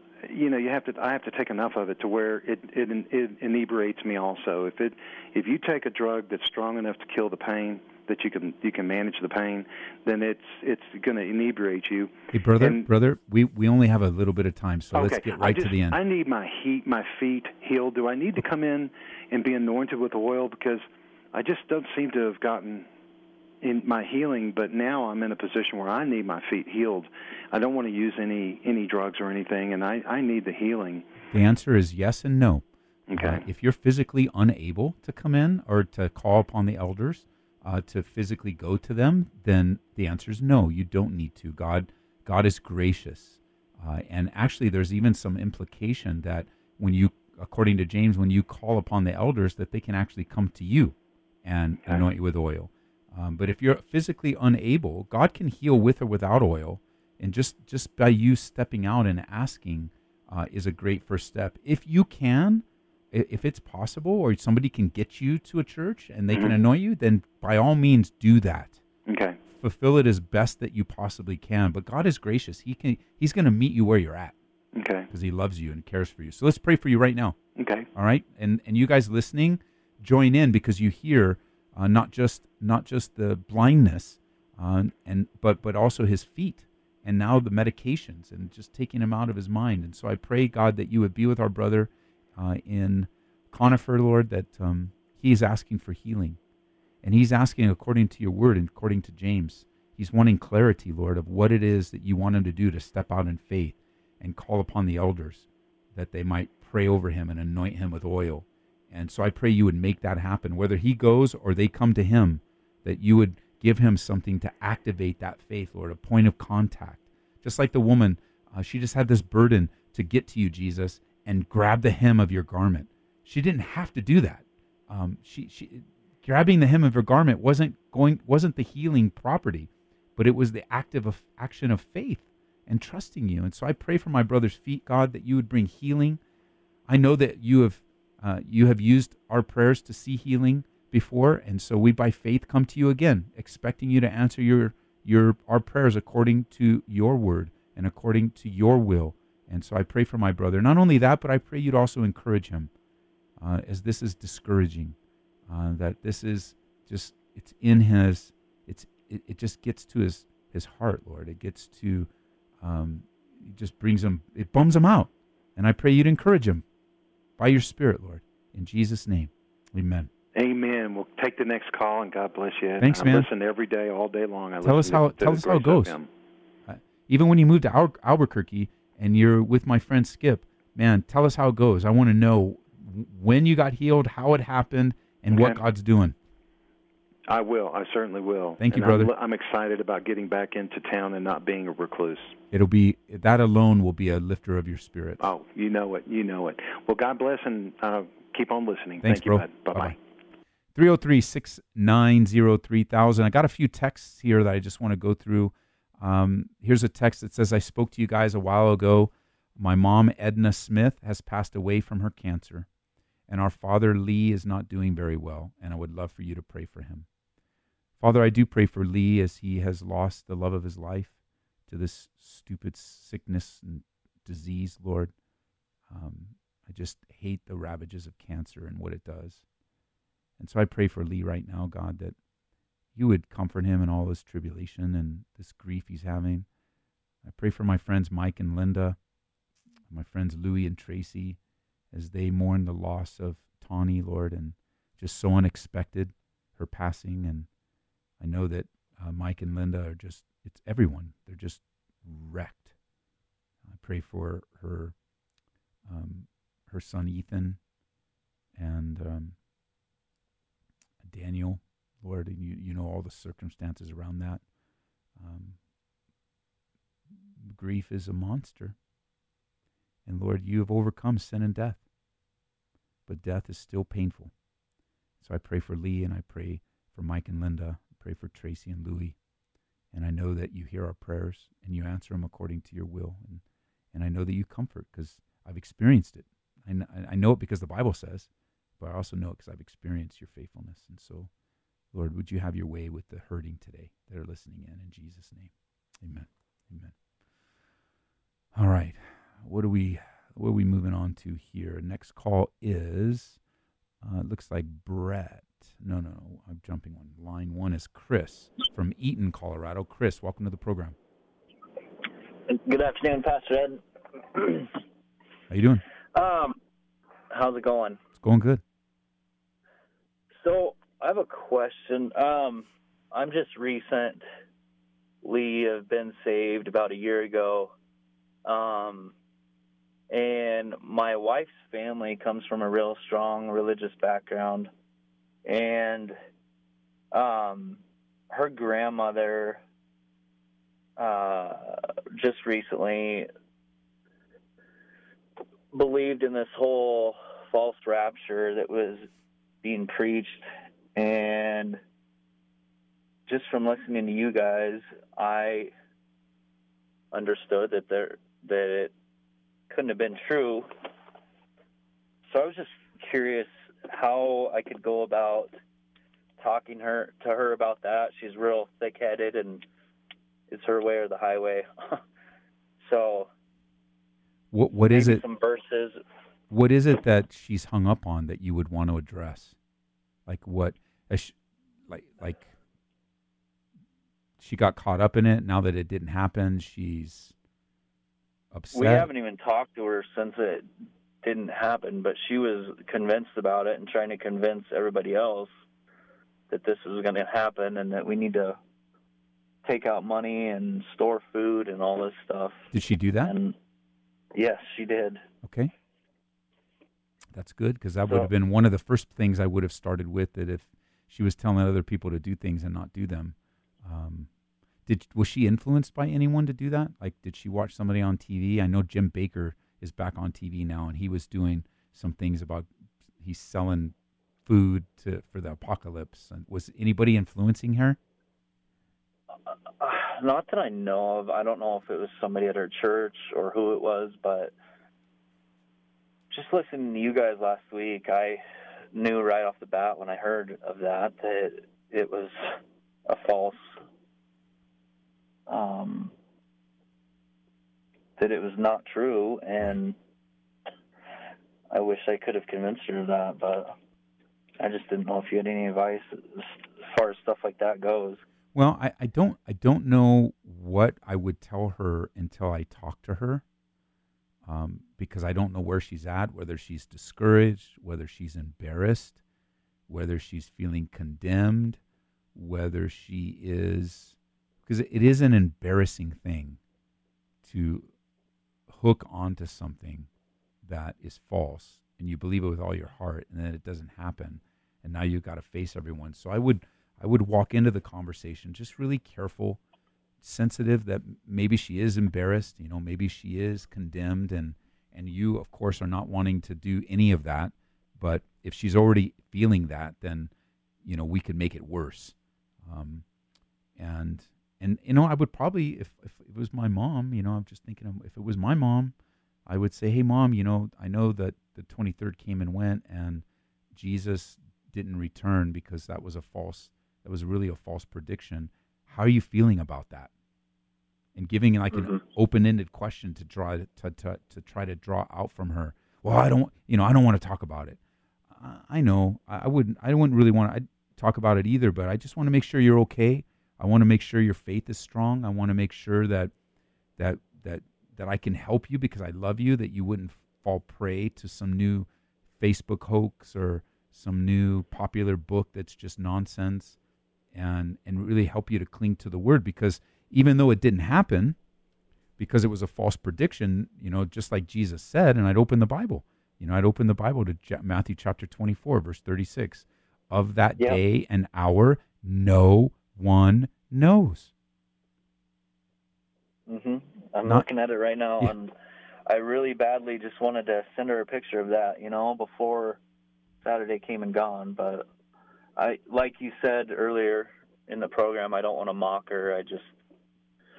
you know you have to I have to take enough of it to where it it, it inebriates me also. If it if you take a drug that's strong enough to kill the pain that you can you can manage the pain, then it's it's going to inebriate you. Hey, brother, And- brother, we, we only have a little bit of time, so okay, let's get right just, to the end. I need my heat, my feet healed. Do I need to come in and be anointed with oil because I just don't seem to have gotten in my healing, but now I'm in a position where I need my feet healed. I don't want to use any any drugs or anything, and I I need the healing. the answer is yes and no. Okay. Uh, if you're physically unable to come in or to call upon the elders uh, to physically go to them, then the answer is no. You don't need to. God, God is gracious, uh, and actually, there's even some implication that when you, according to James, when you call upon the elders, that they can actually come to you and Okay. anoint you with oil. Um, but if you're physically unable, God can heal with or without oil, and just just by you stepping out and asking uh, is a great first step. If you can, if it's possible, or somebody can get you to a church and they can Mhm. anoint you, then by all means do that. Okay. Fulfill it as best that you possibly can. But God is gracious; He can He's going to meet you where you're at Okay. because He loves you and cares for you. So let's pray for you right now. Okay. All right, and and you guys listening, join in because you hear uh, not just not just the blindness, uh, and but but also his feet, and now the medications, and just taking him out of his mind. And so I pray God that you would be with our brother uh, in Conifer, Lord, that um, he is asking for healing, and he's asking according to your word and according to James. He's wanting clarity, Lord, of what it is that you want him to do to step out in faith and call upon the elders that they might pray over him and anoint him with oil. And so I pray you would make that happen, whether he goes or they come to him, that you would give him something to activate that faith, Lord, a point of contact. Just like the woman, uh, she just had this burden to get to you, Jesus, and grab the hem of your garment. She didn't have to do that. Um, she, she, grabbing the hem of her garment wasn't going, wasn't the healing property, but it was the active of, action of faith and trusting you. And so I pray for my brother's feet, God, that you would bring healing. I know that you have uh, you have used our prayers to see healing before, and so we by faith come to you again, expecting you to answer your your our prayers according to your word and according to your will. And so I pray for my brother. Not only that, but I pray you'd also encourage him, uh, as this is discouraging. Uh, that this is just it's in his it's it, it just gets to his his heart, Lord. It gets to um, it just brings him it bums him out. And I pray you'd encourage him by your Spirit, Lord. In Jesus' name, amen. Amen. We'll take the next call, and God bless you. Thanks, I man. listen every day, all day long. I Tell us how- tell us how it goes. FM. Even when you moved to Al- Albuquerque and you're with my friend Skip, man, tell us how it goes. I want to know when you got healed, how it happened, and what God's doing. I will. I certainly will. Thank you, And I'm brother. I'm, excited about getting back into town and not being a recluse. It'll be that alone will be a lifter of your spirit. Oh, you know it. You know it. Well, God bless, and uh, keep on listening. Thanks, Thank you, bro. bud. Bye bye. Bye-bye. 303 690 3000. I got a few texts here that I just want to go through. Um, here's a text that says I spoke to you guys a while ago. My mom, Edna Smith, has passed away from her cancer, and our father, Lee, is not doing very well, and I would love for you to pray for him. Father, I do pray for Lee as he has lost the love of his life to this stupid sickness and disease, Lord. Um, I just hate the ravages of cancer and what it does. And so I pray for Lee right now, God, that you would comfort him in all this tribulation and this grief he's having. I pray for my friends Mike and Linda, my friends Louie and Tracy, as they mourn the loss of Tawny, Lord, and just so unexpected, her passing. And I know that uh, Mike and Linda are just, it's everyone. They're just wrecked. I pray for her, um, her son Ethan, and um, Daniel, Lord, and you, you know all the circumstances around that. Um, grief is a monster. And Lord, you have overcome sin and death. But death is still painful. So I pray for Lee and I pray for Mike and Linda. I pray for Tracy and Louie. And I know that you hear our prayers and you answer them according to your will. And, and I know that you comfort because I've experienced it. I, I know it because the Bible says, but I also know it because I've experienced your faithfulness. And so, Lord, would you have your way with the hurting today that are listening in? In Jesus' name, amen. Amen. All right. What are we what are we moving on to here? Next call is uh, it looks like Brett. No, no, no. I'm jumping one. Line one is Chris from Eaton, Colorado. Chris, welcome to the program. Good afternoon, Pastor Ed. How you doing? um, how's it going? It's going good. So I have a question. Um, I'm just recently have been saved about a year ago. Um, and my wife's family comes from a real strong religious background. And um, her grandmother uh, just recently believed in this whole false rapture that was being preached and just from listening to you guys i understood that there that it couldn't have been true so i was just curious how i could go about talking her to her about that she's real thick headed and it's her way or the highway so What what is it? some verses What is it that she's hung up on that you would want to address? Like what? Like like she got caught up in it. Now that it didn't happen, she's upset. We haven't even talked to her since it didn't happen, but she was convinced about it and trying to convince everybody else that this was going to happen and that we need to take out money and store food and all this stuff. Did she do that? And yes, she did. Okay. That's good because that would have been one of the first things I would have started with. That if she was telling other people to do things and not do them, um, did was she influenced by anyone to do that? Like, did she watch somebody on TV? I know Jim Bakker is back on TV now, and he was doing some things about he's selling food to for the apocalypse. And was anybody influencing her? Uh, Not that I know of. I don't know if it was somebody at her church or who it was, but just listening to you guys last week, I knew right off the bat when I heard of that that it was a false, um, that it was not true, and I wish I could have convinced her of that, but I just didn't know if you had any advice as far as stuff like that goes. Well, I, I don't I don't know what I would tell her until I talk to her, um, because I don't know where she's at, whether she's discouraged, whether she's embarrassed. whether she's feeling condemned, whether she is, because it is an embarrassing thing to hook onto something that is false and you believe it with all your heart and then it doesn't happen and now you've got to face everyone so i would i would walk into the conversation just really careful sensitive that maybe she is embarrassed you know maybe she is condemned and and you of course are not wanting to do any of that. But if she's already feeling that then you know we could make it worse. Um, and and you know i would probably if, if it was my mom you know i'm just thinking if it was my mom i would say hey mom you know i know that the 23rd came and went and jesus didn't return because that was a false that was really a false prediction how are you feeling about that and giving like mm-hmm. an open-ended question to draw to, to, to try to draw out from her well i don't you know i don't want to talk about it i, I know I, I wouldn't i wouldn't really want to talk about it either but i just want to make sure you're okay I want to make sure your faith is strong. I want to make sure that that that that I can help you because I love you. That you wouldn't fall prey to some new Facebook hoax or some new popular book that's just nonsense, and and really help you to cling to the word because even though it didn't happen, because it was a false prediction, you know, just like Jesus said, and I'd open the Bible. You know, I'd open the Bible to Matthew chapter 24, verse 36. Of that yeah. day and hour, no one knows. mm-hmm. I'm Not, looking at it right now, yeah. and I really badly just wanted to send her a picture of that, you know, before Saturday came and gone. But I, like you said earlier in the program, I don't want to mock her. I just